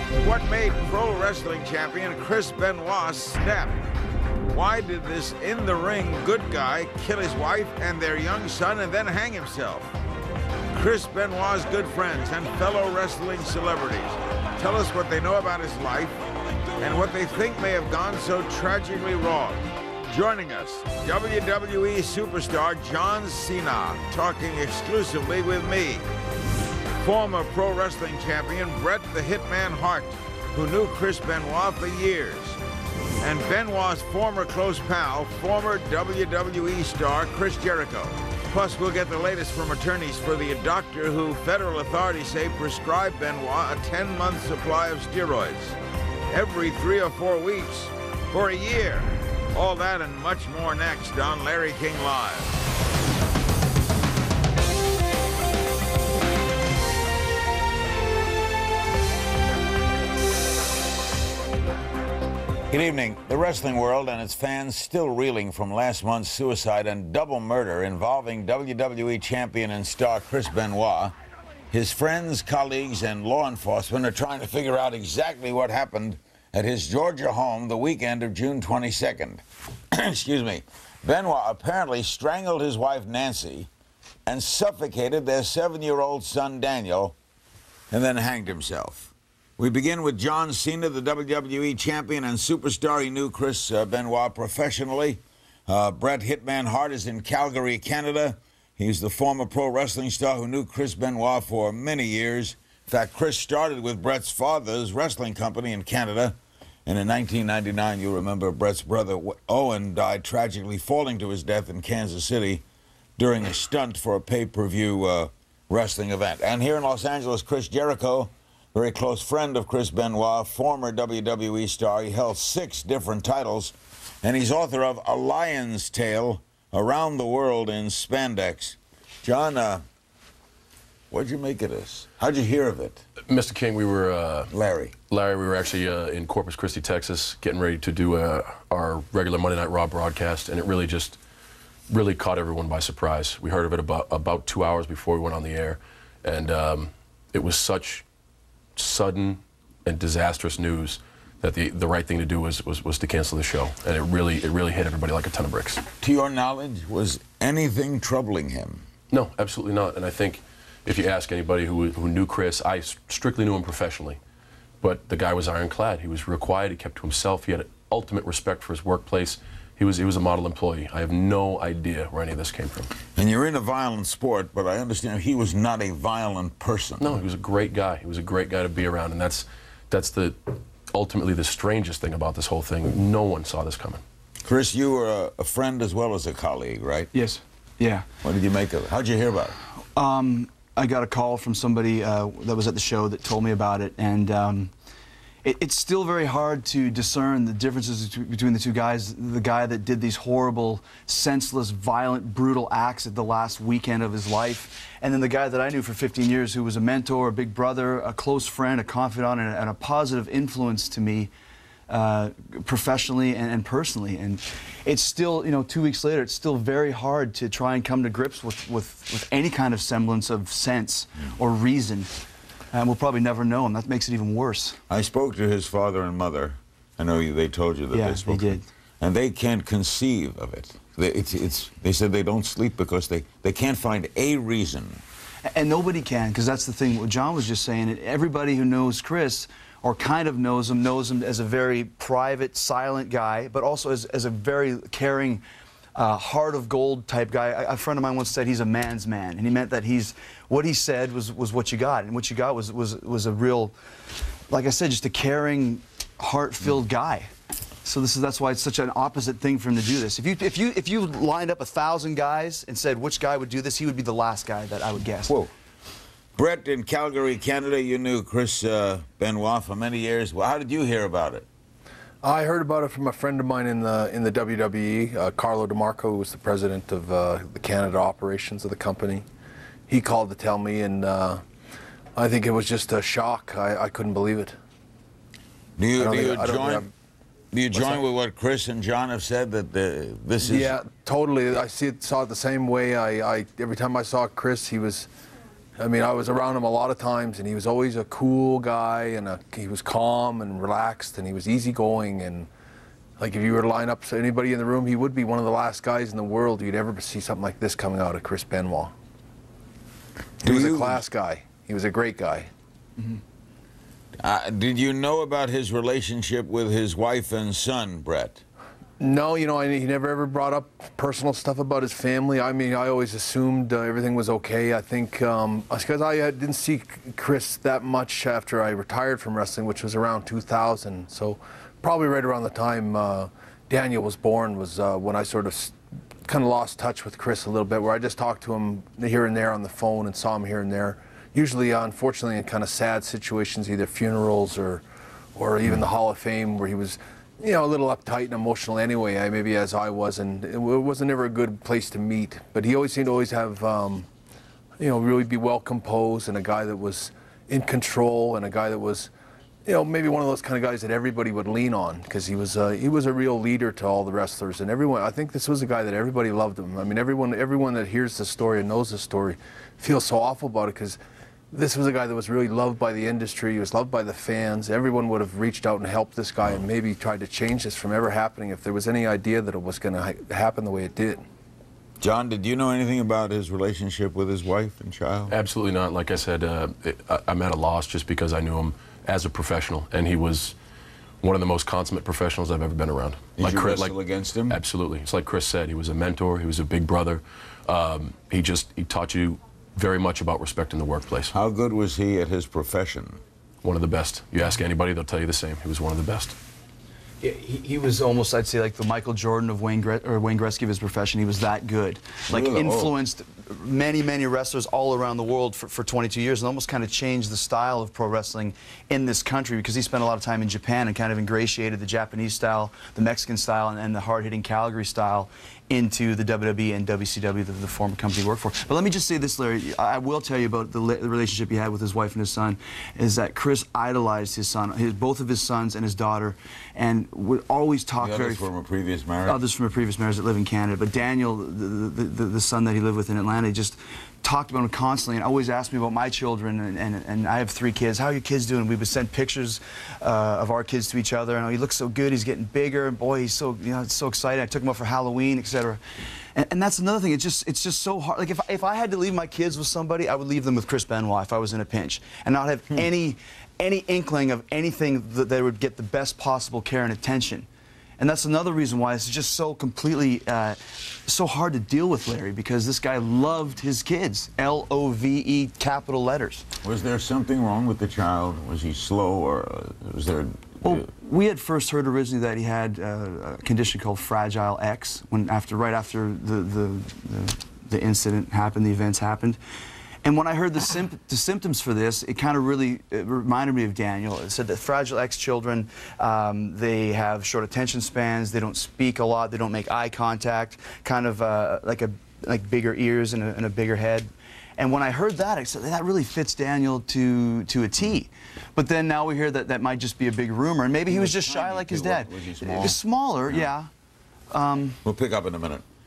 What made pro wrestling champion Chris Benoit snap? Why did this in-the-ring good guy kill his wife and their young son and then hang himself? Chris Benoit's good friends and fellow wrestling celebrities tell us what they know about his life and what they think may have gone so tragically wrong. Joining us, WWE superstar John Cena, talking exclusively with me. Former pro wrestling champion Bret the Hitman Hart, who knew Chris Benoit for years. And Benoit's former close pal, former WWE star Chris Jericho. Plus, we'll get the latest from attorneys for the doctor who federal authorities say prescribed Benoit a 10-month supply of steroids every three or four weeks for a year. All that and much more next on Larry King Live. Good evening. The wrestling world and its fans still reeling from last month's suicide and double murder involving WWE champion and star Chris Benoit. His friends, colleagues, and law enforcement are trying to figure out exactly what happened at his Georgia home the weekend of June 22nd. Excuse me. Benoit apparently strangled his wife Nancy and suffocated their seven year old son Daniel and then hanged himself. We begin with John Cena, the WWE champion and superstar. He knew Chris uh, Benoit professionally. Uh, Bret Hitman Hart is in Calgary, Canada. He's the former pro wrestling star who knew Chris Benoit for many years. In fact, Chris started with Bret's father's wrestling company in Canada. And in 1999, you remember Bret's brother Owen died tragically, falling to his death in Kansas City during a stunt for a pay per view uh, wrestling event. And here in Los Angeles, Chris Jericho very close friend of Chris Benoit, former WWE star. He held six different titles, and he's author of A Lion's Tale Around the World in Spandex. John, uh, what'd you make of this? How'd you hear of it? Mr. King, we were. Uh, Larry. Larry, we were actually uh, in Corpus Christi, Texas, getting ready to do uh, our regular Monday Night Raw broadcast, and it really just really caught everyone by surprise. We heard of it about, about two hours before we went on the air, and um, it was such sudden and disastrous news that the, the right thing to do was, was, was to cancel the show. And it really, it really hit everybody like a ton of bricks. To your knowledge, was anything troubling him? No, absolutely not. And I think if you ask anybody who, who knew Chris, I strictly knew him professionally. But the guy was ironclad. He was real quiet. He kept to himself. He had ultimate respect for his workplace. He was, he was a model employee. I have no idea where any of this came from. And you're in a violent sport, but I understand he was not a violent person. No, he was a great guy. He was a great guy to be around, and that's, that's the, ultimately the strangest thing about this whole thing. No one saw this coming. Chris, you were a, a friend as well as a colleague, right? Yes. Yeah. What did you make of it? How'd you hear about it? Um, I got a call from somebody uh, that was at the show that told me about it, and um, it, it's still very hard to discern the differences between the two guys. The guy that did these horrible, senseless, violent, brutal acts at the last weekend of his life, and then the guy that I knew for 15 years who was a mentor, a big brother, a close friend, a confidant, and a, and a positive influence to me. Uh, professionally and, and, personally. And it's still, you know, two weeks later, it's still very hard to try and come to grips with, with, with any kind of semblance of sense or reason and we'll probably never know him. That makes it even worse. I spoke to his father and mother. I know you, they told you that yeah, they spoke. they did. And they can't conceive of it. They, it's, it's, they said they don't sleep because they, they can't find a reason. And nobody can, because that's the thing. What John was just saying. Everybody who knows Chris or kind of knows him knows him as a very private, silent guy, but also as, as a very caring uh, heart of gold type guy. A, a friend of mine once said he's a man's man, and he meant that he's what he said was was what you got, and what you got was was was a real, like I said, just a caring, heart-filled guy. So this is that's why it's such an opposite thing for him to do this. If you if you if you lined up a thousand guys and said which guy would do this, he would be the last guy that I would guess. Whoa. Bret in Calgary, Canada, you knew Chris uh, Benoit for many years. Well, how did you hear about it? I heard about it from a friend of mine in the in the WWE, uh, Carlo DeMarco, who was the president of uh, the Canada operations of the company. He called to tell me, and uh, I think it was just a shock. I, I couldn't believe it. Do you, do you join? Do you join with what Chris and John have said that the, this is? Yeah, totally. I see it, saw it the same way. I, I every time I saw Chris, he was I mean, I was around him a lot of times, and he was always a cool guy, and a, he was calm and relaxed, and he was easygoing. And like, if you were to line up anybody in the room, he would be one of the last guys in the world you'd ever see something like this coming out of Chris Benoit. He was a class guy. He was a great guy. Uh, did you know about his relationship with his wife and son, Bret? No, you know, I, he never ever brought up personal stuff about his family. I mean, I always assumed uh, everything was okay. I think because I uh, didn't see Chris that much after I retired from wrestling, which was around 2000. So probably right around the time uh, Daniel was born was uh, when I sort of kind of lost touch with Chris a little bit, where I just talked to him here and there on the phone and saw him here and there. Usually, uh, unfortunately, in kind of sad situations, either funerals or, or even the Hall of Fame, where he was you know, a little uptight and emotional anyway, I, maybe as I was, and it wasn't ever a good place to meet. But he always seemed to always have, um, you know, really be well composed and a guy that was in control and a guy that was, you know, maybe one of those kind of guys that everybody would lean on because he was uh, he was a real leader to all the wrestlers and everyone. I think this was a guy that everybody loved him. I mean, everyone everyone that hears the story and knows the story feels so awful about it because this was a guy that was really loved by the industry. He was loved by the fans. Everyone would have reached out and helped this guy and maybe tried to change this from ever happening if there was any idea that it was going to ha- happen the way it did. John, did you know anything about his relationship with his wife and child? Absolutely not. Like I said, uh, I, I'm at a loss just because I knew him as a professional, and he was one of the most consummate professionals I've ever been around. Did you Chris- wrestle against him? Absolutely. It's like Chris said. He was a mentor. He was a big brother. Um, he just he taught you very much about respect in the workplace. How good was he at his profession? One of the best. You ask anybody, they'll tell you the same. He was one of the best. He, he was almost, I'd say, like the Michael Jordan of Wayne, Gre- or Wayne Gretzky of his profession. He was that good. Like, Really? Oh. influenced many, many wrestlers all around the world for, for 22 years and almost kind of changed the style of pro wrestling in this country because he spent a lot of time in Japan and kind of ingratiated the Japanese style, the Mexican style, and, and the hard hitting Calgary style into the WWE and WCW, the, the former company he worked for. But let me just say this, Larry. I will tell you about the, the relationship he had with his wife and his son. Is that Chris idolized his son, his, both of his sons and his daughter, and would always talk The very others from a previous marriage? others from a previous marriage that live in Canada. But Daniel, the, the, the, the son that he lived with in Atlanta, just talked about him constantly and always asked me about my children. And, and, and I have three kids. How are your kids doing? We would send pictures uh, of our kids to each other. And oh, he looks so good. He's getting bigger. And boy, he's so you know it's so excited. I took him out for Halloween, etc. And, and that's another thing. It's just it's just so hard. Like if if I had to leave my kids with somebody, I would leave them with Chris Benoit if I was in a pinch, and not have any any inkling of anything that they would get the best possible care and attention. And that's another reason why it's just so completely, uh, so hard to deal with Larry because this guy loved his kids. L O V E capital letters. Was there something wrong with the child? Was he slow or uh, was there. Well, we had first heard originally that he had uh, a condition called Fragile X when after right after the the, the, the incident happened, the events happened. And when I heard the, symp- the symptoms for this, it kind of really it reminded me of Daniel. It said that Fragile X children, um, they have short attention spans, they don't speak a lot, they don't make eye contact, kind of uh, like a like bigger ears and a, and a bigger head. And when I heard that, I said that really fits Daniel to to a T. But then now we hear that that might just be a big rumor, and maybe he was just shy like his dad. Was he He small? smaller, yeah. We'll pick up in a minute.